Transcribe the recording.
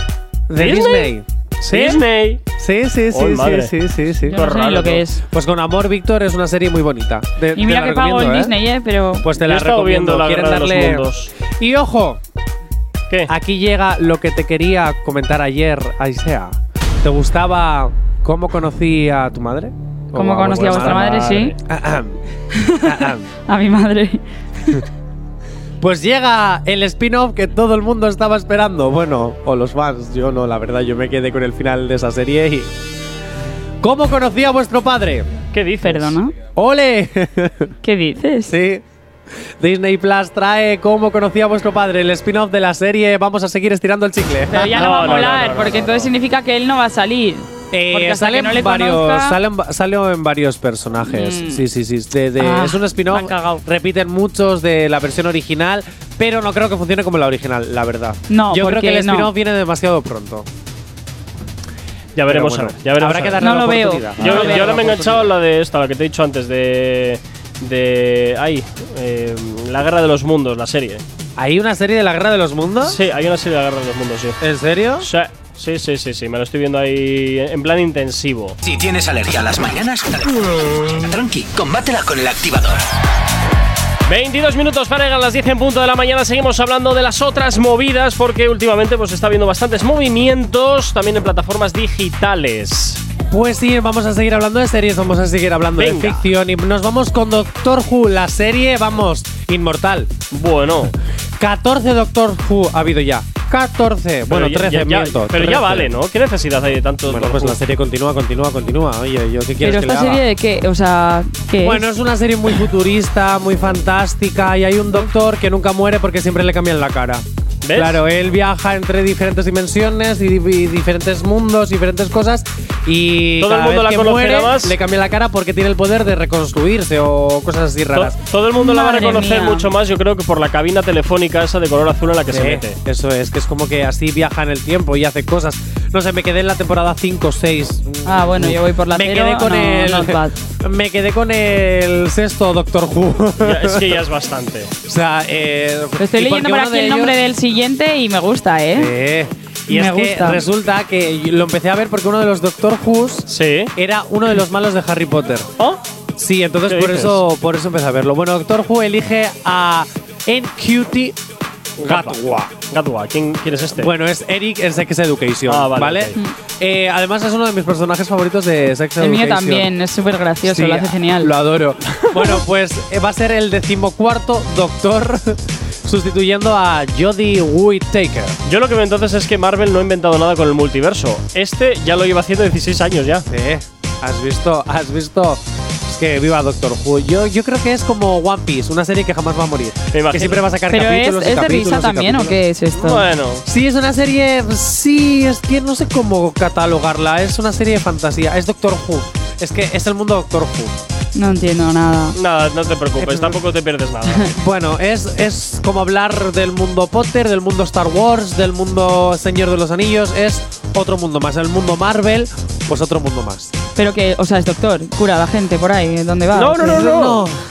de ¿Disney? Disney. ¿Sí? Disney. Sí, sí, sí, Oh, madre. sí, sí, sí, sí. Yo no sé ni lo que es. Pues Con Amor Víctor es una serie muy bonita. Te- Y te mira la que pago en recomiendo, ¿eh? Disney, ¿eh? Pero... Pues te Yo he la estado viendo recomiendo. La Quieren Guerra de los darle. Mundos. Y ojo, ¿Qué? Aquí llega lo que te quería comentar ayer, Aisea. ¿Te gustaba cómo conocí a tu madre? ¿Cómo O conocí a vuestra madre? Sí, Ahem. Ahem. a mi madre. pues llega el spin-off que todo el mundo estaba esperando. Bueno, o los fans, yo no, la verdad, yo me quedé con el final de esa serie y. ¿Cómo conocí a vuestro padre? ¿Qué dices? Perdona. ¡Ole! ¿Qué dices? sí. Disney Plus trae Cómo conocí a vuestro padre, el spin-off de la serie. Vamos a seguir estirando el chicle. Pero ya no, No, va a no, no, molar, no, no, porque no, entonces significa que él no va a salir. Eh, porque hasta que salen no le varios, conozca- salen, va- salen varios personajes. Mm. Sí, sí, sí. De- de- Ah, es un me han spin-off. cagao. Repiten muchos de la versión original, pero no creo que funcione como la original, la verdad. No, Yo creo que el porque no. spin-off viene demasiado pronto. Ya veremos Pero a ver. bueno, Ya veremos Habrá a que ver. darle No la lo veo. oportunidad. No Yo, lo yo veo. ahora me he enganchado a la de esta, la que te he dicho antes, de. de. Ay, eh, La Guerra de los Mundos, la serie. ¿Hay una serie de la Guerra de los ¿Ah? Mundos? Sí, hay una serie de La Guerra de los Mundos, sí. ¿En serio? O sea, Sí, sí, sí, sí, me lo estoy viendo ahí en plan intensivo. Si tienes alergia a las mañanas, dale. tranqui, combátela con el activador. 22 minutos para llegar a las 10 en punto de la mañana. Seguimos hablando de las otras movidas porque últimamente pues está habiendo bastantes movimientos también en plataformas digitales. Pues sí, vamos a seguir hablando de series, vamos a seguir hablando de Venga. ficción y nos vamos con Doctor Who, la serie, vamos, inmortal. Bueno, 14 Doctor Who ha habido ya. 14, bueno, pero ya- 13, ya- ya- miento, pero ya 13. vale, ¿no? ¿Qué necesidad hay de tanto? Bueno, pues la serie continúa, continúa, continúa. Oye, yo qué Pero quieres que esta le haga? serie de qué, o sea, ¿qué Bueno, es? es una serie muy futurista, muy fantástica y hay un doctor que nunca muere porque siempre le cambian la cara. ¿Ves? Claro, él viaja entre diferentes dimensiones y, y diferentes mundos, diferentes cosas y Todo el cada mundo vez la que conocerá muere más. le cambian la cara porque tiene el poder de reconstruirse o cosas así To- raras. todo el mundo la va a Madre reconocer mía. mucho más, yo creo que por la cabina telefónica esa de color azul en la que se Sí, mete. Eso es, que es como que así viaja en el tiempo y hace cosas. No sé, me quedé en la temporada 5 o 6. Ah, bueno, yo voy por la me cero, quedé con no, el not bad. Me quedé con el sexto Doctor Who. Ya, es que ya es bastante. o sea, eh, Lo estoy y leyendo porque por uno aquí de el nombre ellos- del siguiente y me gusta, ¿eh? Eh, Y Me es que gusta. resulta que yo lo empecé a ver porque uno de los Doctor Who's Sí. era uno de los malos de Harry Potter. ¿Oh? Sí, entonces ¿Qué por dices? eso, por eso empecé a verlo. Bueno, Doctor Who elige a NQT Gatwa. Gatwa, ¿quién, quién es este? Bueno, es Eric en Sex Education, Ah, vale, vale. ok. Eh, además es uno de mis personajes favoritos de Sex Mm. El Education. mío también, es súper gracioso, Sí, lo hace genial. Lo adoro. bueno, pues eh, va a ser el decimocuarto Doctor sustituyendo a Jodie Whittaker. Yo lo que veo entonces es que Marvel no ha inventado nada con el multiverso. Este ya lo lleva haciendo 16 años ya. Sí, has visto, has visto. Es que viva Doctor Who. Yo, yo creo que es como One Piece, una serie que jamás va a morir. Me imagino. Que siempre va a sacar Pero es, capítulos y es de capítulos risa y también, ¿o capítulos. qué es esto? Bueno, Sí, es una serie. Sí, es que no sé cómo catalogarla. Es una serie de fantasía. Es Doctor Who. Es que es el mundo Doctor Who. No entiendo nada. nada, no te preocupes, tampoco te pierdes nada. Bueno, es, es como hablar del mundo Potter, del mundo Star Wars, del mundo Señor de los Anillos. Es otro mundo más. El mundo Marvel, pues otro mundo más. Pero que, o sea, es doctor, cura a la gente por ahí, ¿dónde va? No, no, no, no.